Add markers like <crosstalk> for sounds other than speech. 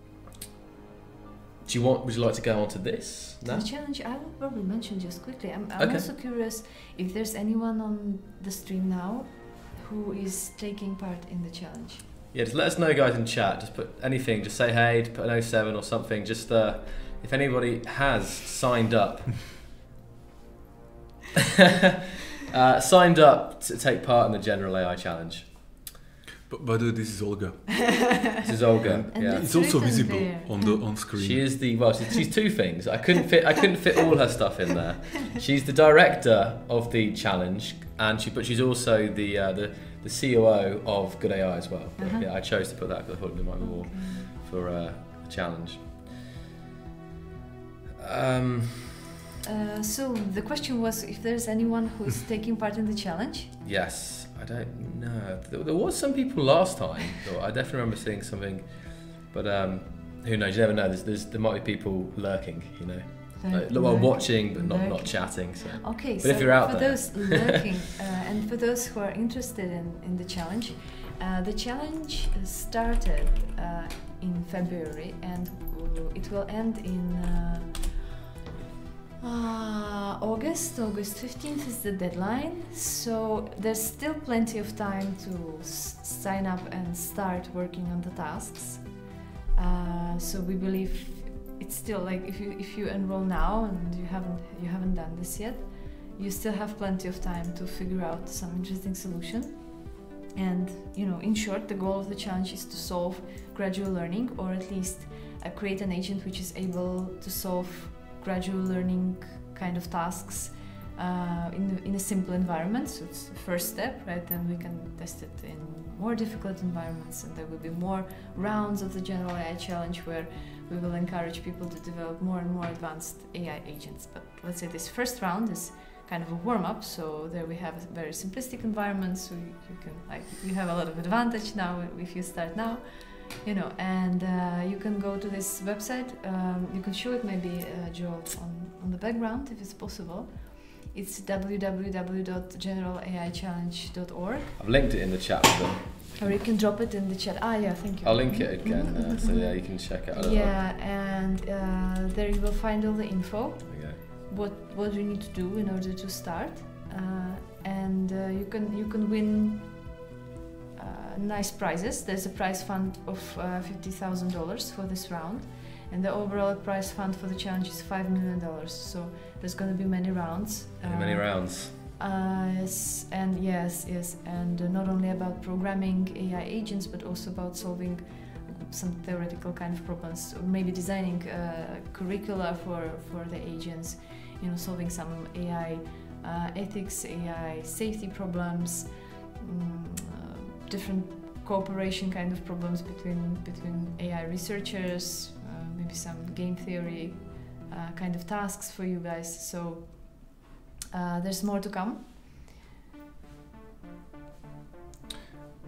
do you want? Would you like to go on to this? To No. The challenge I will probably mention just quickly. I'm, I'm Okay. also curious if there's anyone on the stream now who is taking part in the challenge. Yeah, just let us know, guys, in chat. Just put anything. Just say hey. Just put an 07 or something. Just uh, if anybody has signed up, <laughs> <laughs> uh, signed up to take part in the general AI challenge. But by the way, this is Olga. <laughs> This is Olga. And yeah. It's It's also visible there. on the on screen. She is the well. She's, she's two things. I couldn't fit. I couldn't fit all her stuff in there. She's the director of the challenge, and she but she's also the uh, the the COO of GoodAI as well. Uh-huh. Yeah, I chose to put that because I thought it might be more for uh, a challenge. Um, Uh, so the question was if there's anyone who's <laughs> taking part in the challenge. yes, I don't know. There, there was some people last time. I definitely remember seeing something, but um, who knows? You never know. There's, there's there might be people lurking. You know, like, well, watching but not not chatting. So. Okay, But so if you're out for there. those <laughs> lurking uh, and for those who are interested in, in the challenge, uh, the challenge started uh, in February and uh, it will end in uh, August. August 15th is the deadline, so there's still plenty of time to sign up and start working on the tasks. Uh, so we believe it's still like if you if you enroll now and you haven't you haven't done this yet, you still have plenty of time to figure out some interesting solution. And you know, in short, the goal of the challenge is to solve gradual learning, or at least uh, create an agent which is able to solve gradual learning kind of tasks uh, in in a simple environment. So it's the first step, right? Then we can test it in more difficult environments, and there will be more rounds of the General AI Challenge where we will encourage people to develop more and more advanced AI agents. But let's say this first round is kind of a warm up. So there we have a very simplistic environment. So you, you, can like you have a lot of advantage now if you start now, you know. And uh, you can go to this website. Um, you can show it maybe uh, Joel on on the background if it's possible. It's www.generalaichallenge.org. I've linked it in the chat. Or you can drop it in the chat. Ah, yeah, thank you. I'll link it again, uh, so yeah, you can check it out. Yeah, and uh, there you will find all the info. okay. What what you need to do in order to start, uh, and uh, you can you can win nice prizes. There's a prize fund of uh, fifty thousand dollars for this round, and the overall prize fund for the challenge is five million dollars. So there's going to be many rounds. many rounds. Uh, yes, and yes, yes, and uh, not only about programming AI agents, but also about solving some theoretical kind of problems, maybe designing uh, curricula for, for the agents, you know, solving some AI uh, ethics, AI safety problems, um, different cooperation kind of problems between between AI researchers, uh, maybe some game theory kind of tasks for you guys. So uh, there's more to come.